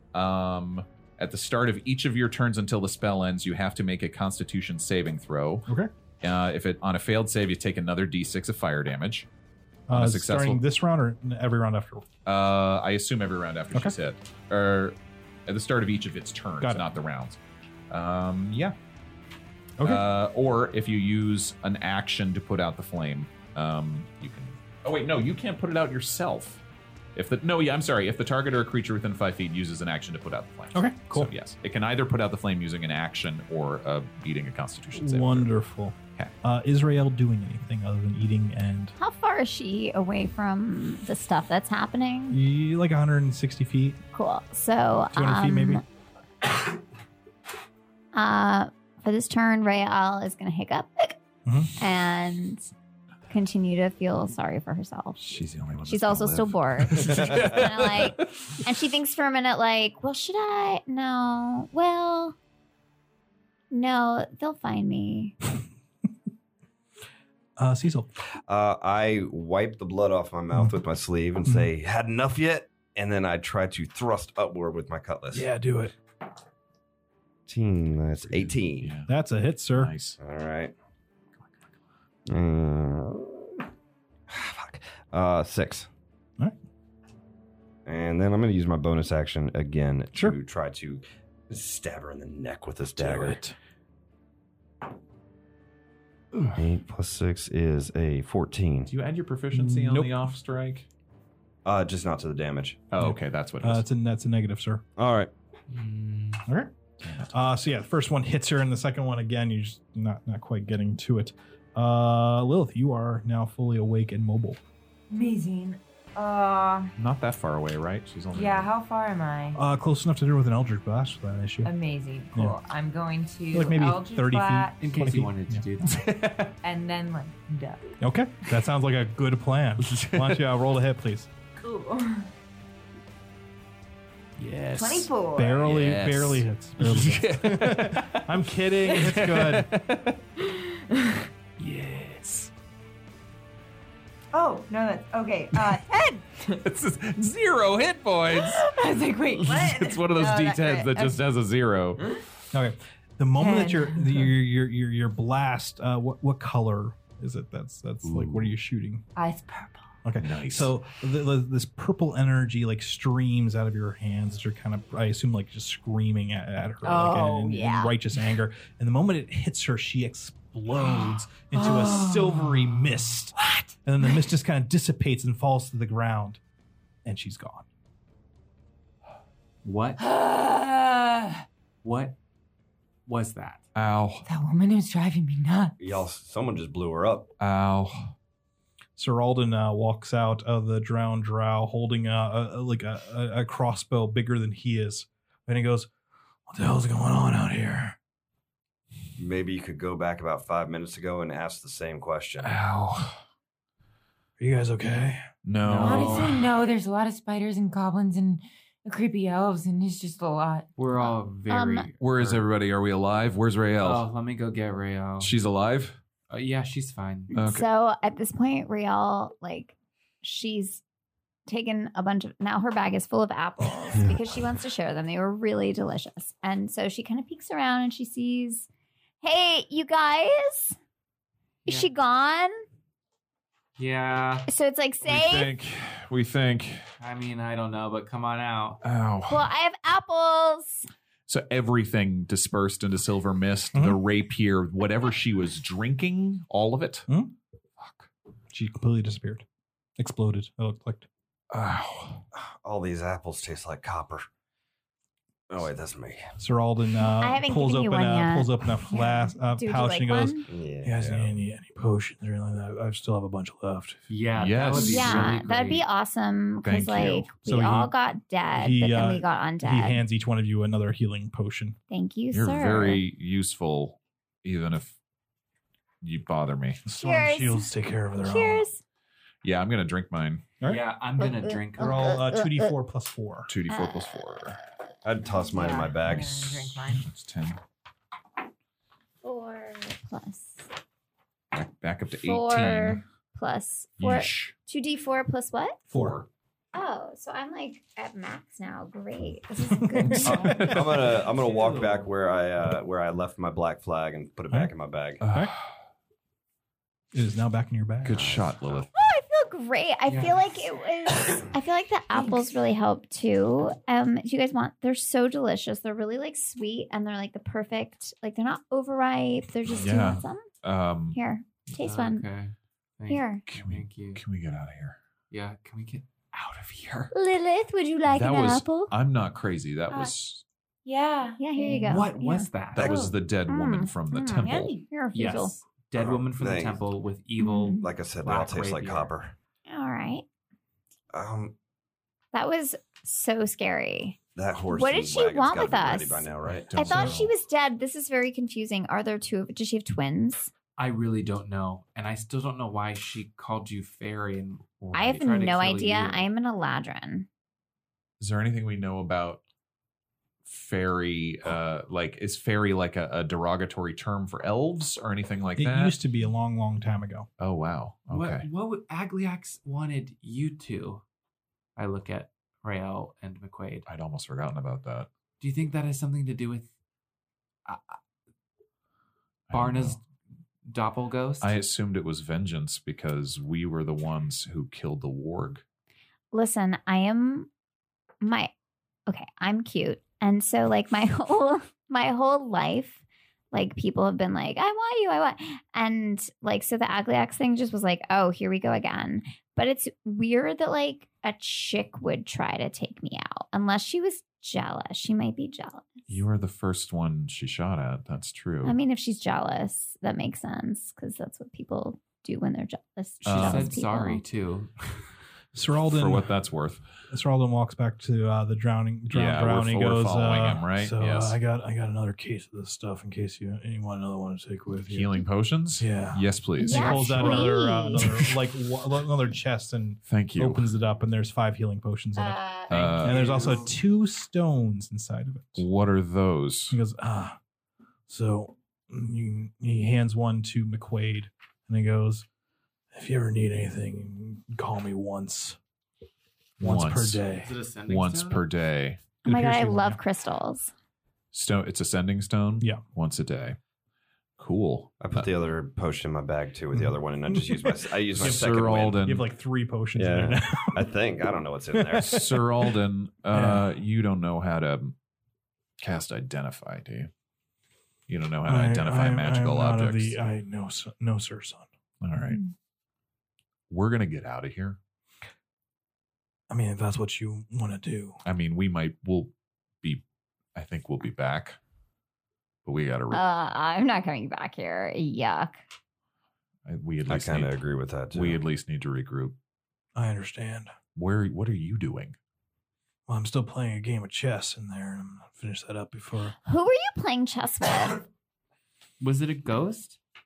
Um, at the start of each of your turns until the spell ends, you have to make a Constitution saving throw. Okay. Uh, if it on a failed save, you take another d6 of fire damage. On Uh, a successful- starting this round or every round after? Uh, I assume every round after Okay. she's hit, or at the start of each of its turns, Got it. not the rounds. Um, yeah. Okay. Uh, or if you use an action to put out the flame, um, you can. Oh wait, no, you can't put it out yourself. If the no, yeah, I'm sorry. If the target or a creature within five feet uses an action to put out the flame. Okay, cool. So, yes, it can either put out the flame using an action or uh, beating a Constitution save. Wonderful. Okay. Uh, Israel doing anything other than eating and How far is she away from the stuff that's happening? y- like 160 feet, Cool. So, 200 feet um, maybe. Uh, for this turn, Rael is going to hiccup Mhm. and continue to feel sorry for herself. She's the only one. She's also still bored. kinda like- And she thinks for a minute, like, well, should I? No. Well, no, they'll find me. Uh, Cecil. Uh, I wipe the blood off my mouth with my sleeve Mm-hmm. and say, "Had enough yet?" And then I try to thrust upward with my cutlass. do it. 18. That's 18. Yeah. That's a hit, sir. Nice. All right. Uh, fuck. Uh, six. All right. And then I'm going to use my bonus action again Sure. to try to stab her in the neck with this Do dagger. it. Eight plus six is a 14. Do you add your proficiency on Nope. the off strike? Uh, just not to the damage. Oh, okay, that's what it Uh, is. that's a that's a negative, sir. All right. Mm, All right. Uh, so yeah, the first one hits her, and the second one again. You're just not not quite getting to it. Uh, Lilith, you are now fully awake and mobile. Amazing. Uh, Not that far away, right? She's only yeah, how far am I? Uh, close enough to do with an Eldritch Blast for that Um, issue. Amazing. Yeah. Cool. I'm going to Like maybe Eldritch 30 feet. Blast In 20 case feet, you wanted to yeah. do that. and then like duck. Okay, that sounds like a good plan. Why don't you uh, roll a hit, please? Cool. yes. 24. Barely, Yes. barely hits. Barely hits. I'm kidding. It's good. yes. Oh, no, that's okay. Uh, 10. It's just zero hit points. I was like, wait, what? it's one of those No, that's D10s right. that just has a zero. Okay. The moment that Ten. your that your your your, your blast, uh, what what color is it? That's that's like what are you shooting? Ice purple. Okay. Nice. So the, the, this purple energy like streams out of your hands as you're kind of, I assume, like just screaming at, at her Oh, like, in, in yeah. righteous anger. And the moment it hits her, she explodes into Oh. a silvery mist. What? And then the mist just kind of dissipates and falls to the ground, and she's gone. What? What was that? Ow. That woman is driving me nuts. Y'all, someone just blew her up. Ow. Sir Alden uh, walks out of the drowned drow holding a, a, a- like a, a, a crossbow bigger than he is, and he goes, "What the hell's going on out here?" Maybe you could go back about five minutes ago and ask the same question. Ow. Are you guys okay? No. Honestly, no, there's a lot of spiders and goblins and creepy elves, and it's just a lot. We're all very. Um, Where is hurt. everybody? Are we alive? Where's Oh, Rael? let me go get Rayo. She's alive? Uh, yeah, she's fine. Okay. So at this point, Riel, like, she's taken a bunch of, now her bag is full of apples because she wants to share them. They were really delicious. And so she kind of peeks around and she sees, hey, you guys, is Yeah. she gone? Yeah. So it's like, we safe. think. We think. I mean, I don't know, but come on out. Ow. Well, I have apples. So everything dispersed into silver mist, Mhm. the rapier, whatever she was drinking, all of it. Mhm. Fuck. She completely disappeared. Exploded. It looked like. Ow. All these apples taste like copper. Oh, wait, that's me. Sir Alden uh, haven't pulls given you open one a yet. pulls open a flask uh, Dude, you pouch like and goes, one? Yeah. "You guys need any, any potions or anything? like that? I, I still have a bunch left." Yeah. Yes. That would be Yeah, really that'd be great. awesome. Because Thank you. like we So he- all got dead, he, but then uh, we got He undead. hands each one of you another healing potion. Thank you, You're sir. very useful, even if you bother me. Storm Cheers. shields take care of their own. Cheers. Yeah, I'm gonna drink mine. Alright. Yeah, I'm gonna drink. They're all uh, 2d4 plus 4. Two D four plus four. I'd toss mine in Yeah, my I'm bag. gonna drink mine. That's ten. Four plus Back, back up to eighteen. four plus four. Yeesh. Two D four plus what? 4. Oh, so I'm like at max now. Great. This is good. Uh, stuff. I'm gonna I'm gonna walk back where I uh, where I left my black flag and put it back in my bag. Uh, Alright. It is now back in your bag. Good shot, Lilith. Oh, I feel great. I Yeah. feel like it was. I feel like the apples really helped too. Um, do you guys want? They're so delicious. They're really like sweet, and they're like the perfect. Like they're not overripe. They're just. Do you Yeah. want some? Um, Here, taste one. Okay. Thank, Here. can we Thank you. can we get out of here? Yeah. Can we get out of of here. Lilith, would you like that an was. apple? I'm not crazy. That Uh, was Yeah. Yeah, here you go. What Yeah. was that? that was the dead woman Mm, from the mm, temple. Andy. Your refusal. yes, Oh, dead woman from the Thanks. temple with Mm-hmm. evil. Like I said, they all Black taste like rapier. copper. All right. Um, That was so scary. that horse. What did and she wagon's want gotta with be ready us? By now, right? I thought know. she was dead. This is very confusing. Are there two? of Does she have twins? I really don't know, and I still don't know why she called you fairy. And why I have tried to no kill idea. you. I am an Eladrin. Is there anything we know about fairy? Uh, like, is fairy like a, a derogatory term for elves or anything like it that? used to be a long, long time ago. oh wow. Okay. What what would Agliax wanted you to? I look at Rael and McQuaid. I'd almost forgotten about that. Do you think that has something to do with I don't Barna's know. doppelghost? I assumed it was vengeance because we were the ones who killed the warg. Listen, I am my okay. I'm cute, and so like my whole my whole life, like people have been like, "I want you, I want," and like so the Agliax thing just was like, "Oh, here we go again." But it's weird that like a chick would try to take me out unless she was jealous. She might be jealous. You are the first one she shot at. That's true. I mean, if she's jealous, that makes sense because that's what people do when they're jealous. she Um, said Jealous people. sorry too. for Seralden, what that's worth. Seralden walks back to uh, the drowning. Drown, Yeah, we're- drown. He we're goes, following uh, him, right? So uh, Yes. I got, I got another case of this stuff in case you, you want another one to take with you. Healing potions? Yeah. Yes, please. And he Yeah. pulls out please. another, uh, another like wa- another chest and Thank you. opens it up, and there's five healing potions in it. Uh, and there's also two stones inside of it. What are He those? goes, ah. So he, he hands one to McQuaid, and he goes, if you ever need anything, call me once. Once, Once. per day. it ascending Once per day. Oh my god, appears I to be one, love yeah. crystals. Stone. It's ascending stone. Yeah. Once a day. Cool. Uh, I put Uh, the other potion in my bag too with the other one, and I just use my. I use my Yeah, Sir second wind. Alden. You have like three potions in there Yeah. now. I think I don't know what's in there. Sir Alden, uh, you don't know how to cast identify, do you? You don't know how to I- identify I'm- magical I'm not of objects. the- uh, I know, so- no, sir, son. All right. We're gonna get out of here. I mean, if that's what you want to do, I mean, we might. We'll be. I think we'll be back, but we gotta. Re- Uh, I'm not coming back here. Yuck. we at I least kind need- of agree with that too. We at least need to regroup. I understand. Where? What are you doing? Well, I'm still playing a game of chess in there, and I'm gonna finish that up before. Who were you playing chess with? Was it a ghost?